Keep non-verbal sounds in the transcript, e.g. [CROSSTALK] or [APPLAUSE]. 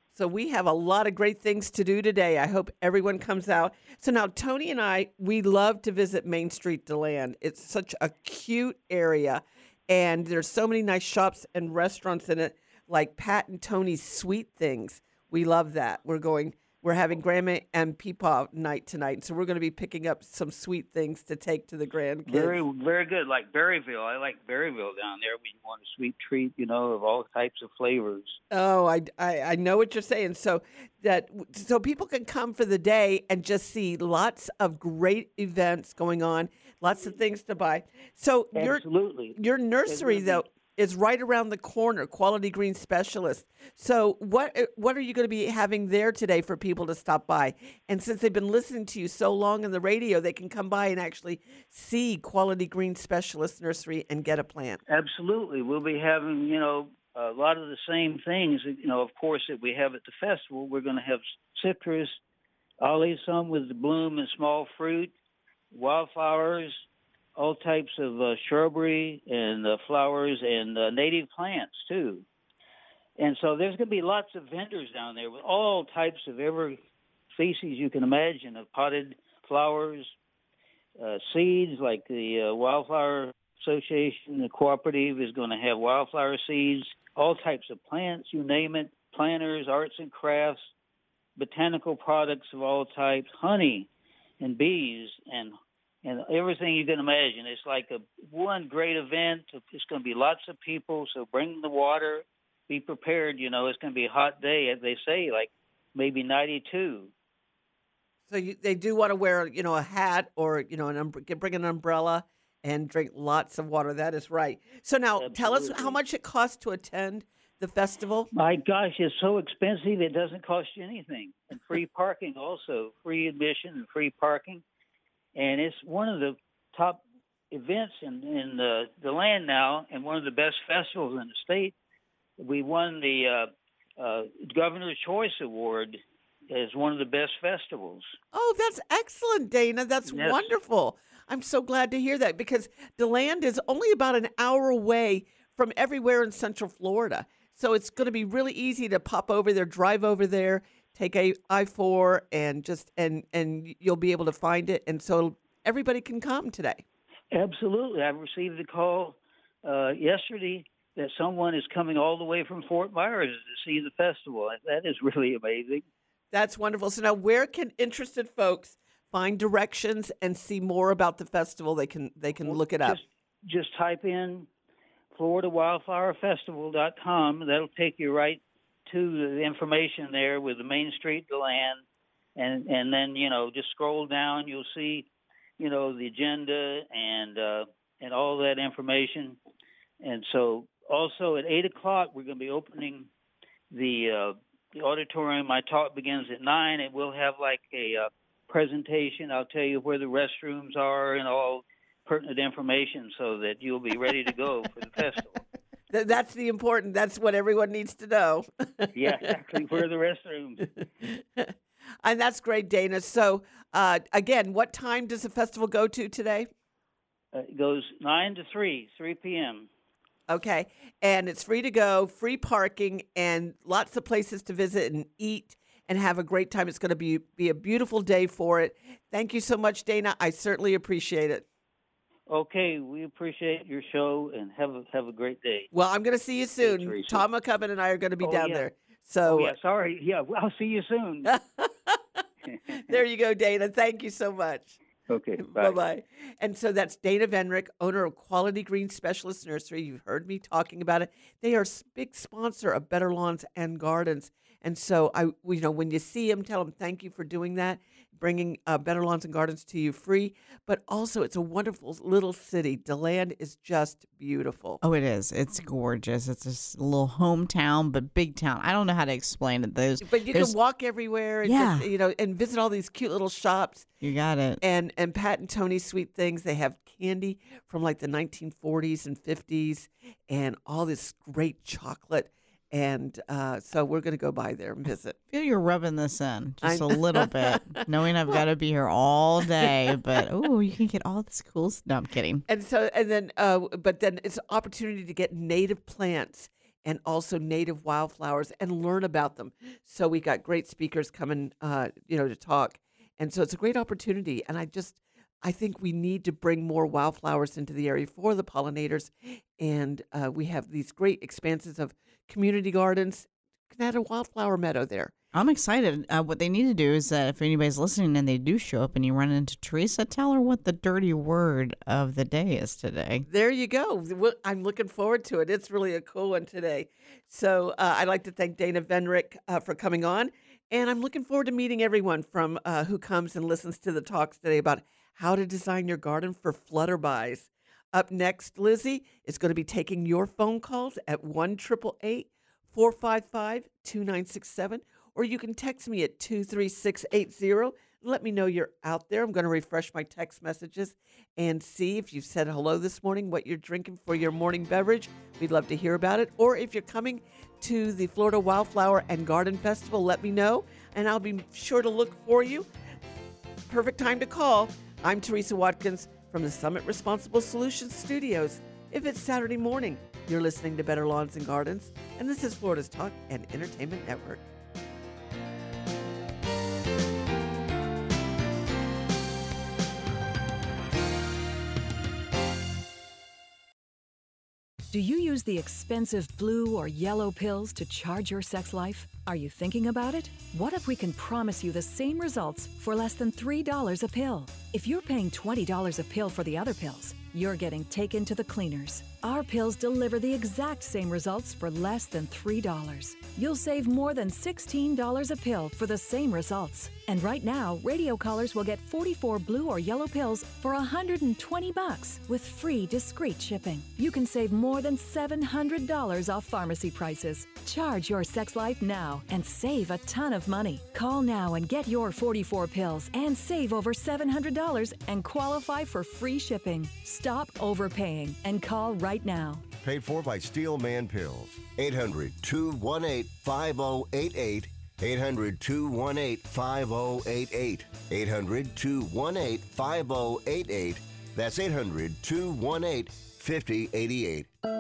So we have a lot of great things to do today. I hope everyone comes out. So now Tony and I, we love to visit Main Street DeLand. It's such a cute area and there's so many nice shops and restaurants in it like Pat and Tony's Sweet Things. We love that. We're going we're having grandma and peepaw night tonight. So we're going to be picking up some sweet things to take to the grandkids. Very, very good. Like Berryville, I like Berryville down there. We want a sweet treat, you know, of all types of flavors. Oh, I, I, I know what you're saying. So that so people can come for the day and just see lots of great events going on, lots of things to buy. So your Absolutely. your nursery There's though is right around the corner, Quality Green Specialist. So what uh, what are you going to be having there today for people to stop by? And since they've been listening to you so long on the radio, they can come by and actually see Quality Green Specialist Nursery and get a plant. Absolutely, we'll be having you know a lot of the same things. You know, of course, that we have at the festival. We're going to have citrus, olive, some with the bloom and small fruit, wildflowers, all types of uh, shrubbery and uh, flowers and uh, native plants too. And so there's going to be lots of vendors down there with all types of every species you can imagine of potted flowers, uh, seeds like the uh, Wildflower Association, the cooperative is going to have wildflower seeds, all types of plants, you name it, planters, arts and crafts, botanical products of all types, honey and bees and and everything you can imagine. It's like a one great event. It's going to be lots of people, so bring the water. Be prepared. You know, it's going to be a hot day, as they say, like maybe 92. So you, they do want to wear, you know, a hat or you know, an um, bring an umbrella and drink lots of water. That is right. So now, tell us how much it costs to attend the festival. My gosh, it's so expensive. It doesn't cost you anything, and free parking also, free admission and free parking, and it's one of the top events in in the the land now, and one of the best festivals in the state. We won the uh, uh, Governor's Choice Award as one of the best festivals. Oh, that's excellent, Dana. That's Yes. wonderful. I'm so glad to hear that because DeLand is only about an hour away from everywhere in Central Florida. So it's going to be really easy to pop over there, drive over there, take a I four, and just and and you'll be able to find it. And so everybody can come today. Absolutely. I received a call uh, yesterday that someone is coming all the way from Fort Myers to see the festival. That is really amazing. That's wonderful. So now, where can interested folks find directions and see more about the festival? They can they can look it up. Just, just type in FloridaWildflowerFestival.com. That'll take you right to the information there with the Main Street DeLand, and and then you know just scroll down. You'll see, you know, the agenda and uh, and all that information. And so also at eight o'clock we're going to be opening the uh, the auditorium. My talk begins at nine. It will have like a uh, presentation. I'll tell you where the restrooms are and all pertinent information so that you'll be ready to go for the festival. [LAUGHS] Th- That's the important. That's what everyone needs to know. [LAUGHS] yeah, exactly. Where are the restrooms? [LAUGHS] and that's great, Dana. So uh, again, what time does the festival go to today? Uh, it goes nine to three, three p.m. Okay, and it's free to go, free parking, and lots of places to visit and eat and have a great time. It's going to be be a beautiful day for it. Thank you so much, Dana. I certainly appreciate it. Okay, we appreciate your show and have a have a great day. Well, I'm going to see you soon. Teresa. Tom MacCubbin and I are going to be Oh, down yeah. there. So oh, yeah, sorry. Yeah, well, I'll see you soon. [LAUGHS] there you go, Dana. Thank you so much. okay, [LAUGHS] Bye bye. And so that's Dana Venrick, owner of Quality Green Specialist Nursery. You've heard me talking about it. They are a big sponsor of Better Lawns and Gardens. And so I, you know, when you see them, tell them thank you for doing that, bringing uh, Better Lawns and Gardens to you free. But also, it's a wonderful little city. Deland is just beautiful. Oh, it is. It's gorgeous. It's just a little hometown, but big town. I don't know how to explain it. Those, But you there's- can walk everywhere, and Yeah. just, you know, and visit all these cute little shops. You got it. And and Pat and Tony Sweet Things. They have candy from like the 1940s and 50s, and all this great chocolate. And uh, so we're going to go by there and visit. feel you're rubbing this in just a little bit, [LAUGHS] knowing I've got to be here all day. But oh, you can get all this cool. s- No, I'm kidding. And so and then, uh, but then it's an opportunity to get native plants and also native wildflowers and learn about them. So we got great speakers coming, uh, you know, to talk. And so it's a great opportunity. And I just, I think we need to bring more wildflowers into the area for the pollinators. And uh, we have these great expanses of community gardens. Can add a wildflower meadow there. I'm excited. Uh, what they need to do is that if anybody's listening and they do show up and you run into Teresa, tell her what the dirty word of the day is today. There you go. I'm looking forward to it. It's really a cool one today. So uh, I'd like to thank Dana Venrick uh, for coming on, and I'm looking forward to meeting everyone from uh, who comes and listens to the talks today about how to design your garden for flutterbys. Up next, Lizzie is going to be taking your phone calls at one triple eight 455 2967, or you can text me at 23680. Let me know you're out there. I'm going to refresh my text messages and see if you've said hello this morning, what you're drinking for your morning beverage. We'd love to hear about it. Or if you're coming to the Florida Wildflower and Garden Festival, let me know, and I'll be sure to look for you. Perfect time to call. I'm Teresa Watkins from the Summit Responsible Solutions Studios. If it's Saturday morning, you're listening to Better Lawns and Gardens, and this is Florida's Talk and Entertainment Network. Do you use the expensive blue or yellow pills to charge your sex life? Are you thinking about it? What if we can promise you the same results for less than $3 a pill? If you're paying $20 a pill for the other pills, you're getting taken to the cleaners. Our pills deliver the exact same results for less than $3. You'll save more than $16 a pill for the same results. And right now, radio callers will get 44 blue or yellow pills for 120 bucks with free discreet shipping. You can save more than $700 off pharmacy prices. Charge your sex life now and save a ton of money. Call now and get your 44 pills and save over $700 and qualify for free shipping. Stop overpaying and call right now. Paid for by Steelman Pills. 800 218 5088. 800 218 5088. 800 218 5088. That's 800 218 5088.